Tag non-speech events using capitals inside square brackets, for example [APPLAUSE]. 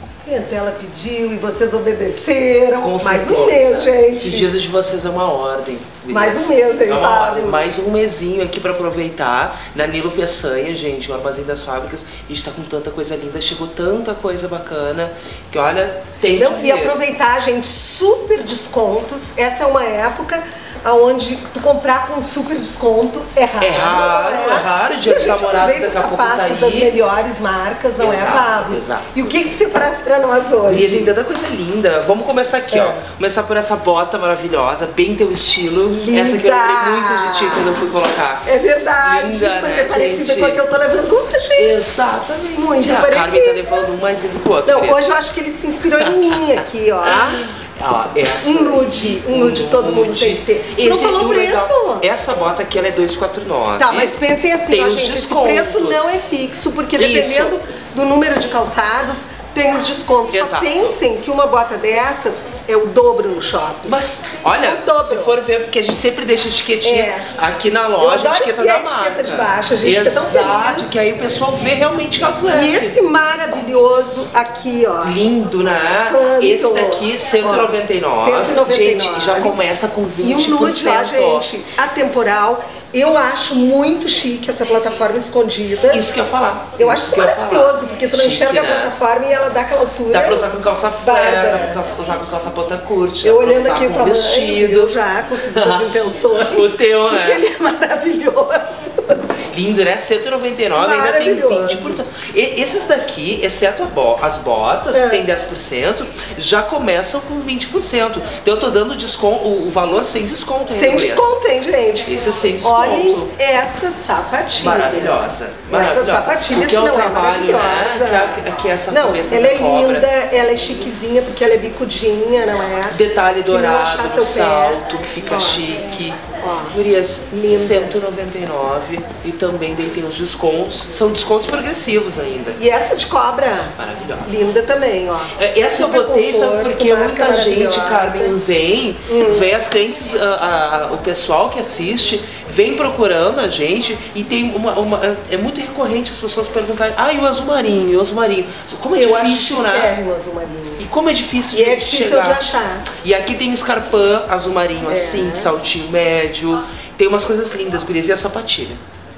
clientela pediu e vocês obedeceram. Com Mais certeza. um mês, gente. O pedido de vocês é uma ordem. Mais um mês, hein, é Pablo? Mais um mesinho aqui pra aproveitar. Na Nilo Peçanha, gente, o Armazém das Fábricas. A gente tá com tanta coisa linda, chegou tanta coisa bacana. Que olha, tem Não, que e ver. aproveitar, gente, super descontos. Essa é uma época onde tu comprar com super desconto é raro. É raro, não é raro. Dia dos namorados daqui a pouco tá aí. das melhores marcas, não Exato, é, Pablo? exato. E o que que separasse pra nós hoje? E tem tanta coisa linda. Vamos começar aqui, É. ó. Começar por essa bota maravilhosa, bem teu estilo. Linda! Essa que eu lembrei muito de ti quando eu fui colocar. É verdade, Linda, mas né, é parecida gente? com a que eu tô levando hoje. Exatamente. Muito a Carmen tá parecida. levando um mais lindo que o outro. Não, hoje eu acho que ele se inspirou em mim aqui, ó. Ó, essa, Um nude, um nude todo mundo tem que ter. Tu não Esse falou e o legal- preço? Essa bota aqui ela é 249. Tá, mas pensem assim, Tem ó, gente, esse descontos. preço não é fixo, porque Isso. dependendo do número de calçados, tem os descontos. Só Exato. pensem que uma bota dessas é o dobro no shopping. Mas, olha, dobro. se for ver, porque a gente sempre deixa a etiquetinha É. aqui na loja, etiqueta da a etiqueta marca. de baixo, a gente fica tão Exato, feliz. que aí o pessoal vê realmente que é outlet. E esse maravilhoso aqui, ó. Lindo, né? Quanto? Esse daqui, 199. 199. Gente, já começa com 20%. E um nude, ó, gente, atemporal. Eu acho muito chique essa plataforma escondida. Isso que eu ia falar. Eu acho isso ia falar. maravilhoso, porque tu não Chique, enxerga né? a plataforma e ela dá aquela altura. Dá pra usar com calça flare, dá pra usar com calça ponta curta, Eu olhando aqui o tamanho, vestido. eu já com segundas [LAUGHS] intenções. O teu, né? Porque ele é maravilhoso. Lindo, né? 199 ainda tem Maravilhoso. 20%. E esses daqui, exceto bo- as botas, É. que tem 10%, já começam com 20%. Então eu tô dando desconto, o, o valor sem desconto ainda. Sem Gurias. desconto, hein, gente? Esse é sem desconto. Olhem essa sapatilha. Maravilhosa. Maravilhosa. Essa sapatilha, Porque é não é trabalho, né? maravilhosa. Que, a- que essa Não, cabeça ela é cobra. linda, ela é chiquezinha, porque ela é bicudinha, não é? Detalhe dourado do teu pé. salto, que fica Ó. chique. Ó. Gurias, Linda. 199 e também daí tem os descontos. São descontos progressivos ainda. E essa de cobra, Maravilhosa. linda também, ó. É, Essa eu Super botei, sabe conforto, porque marca muita gente. Hum. Carmen, vem, vem as clientes, a- a- o pessoal que assiste, vem procurando a gente e tem uma, uma- É muito recorrente as pessoas perguntarem, ah, e o azul marinho, e o azul marinho. Como é Eu acho difícil, né? chiquérrimo azul marinho. E como é difícil E de é difícil chegar. de achar. E aqui tem escarpã azul marinho assim, saltinho médio. Tem umas coisas lindas, gurias, e a sapatilha.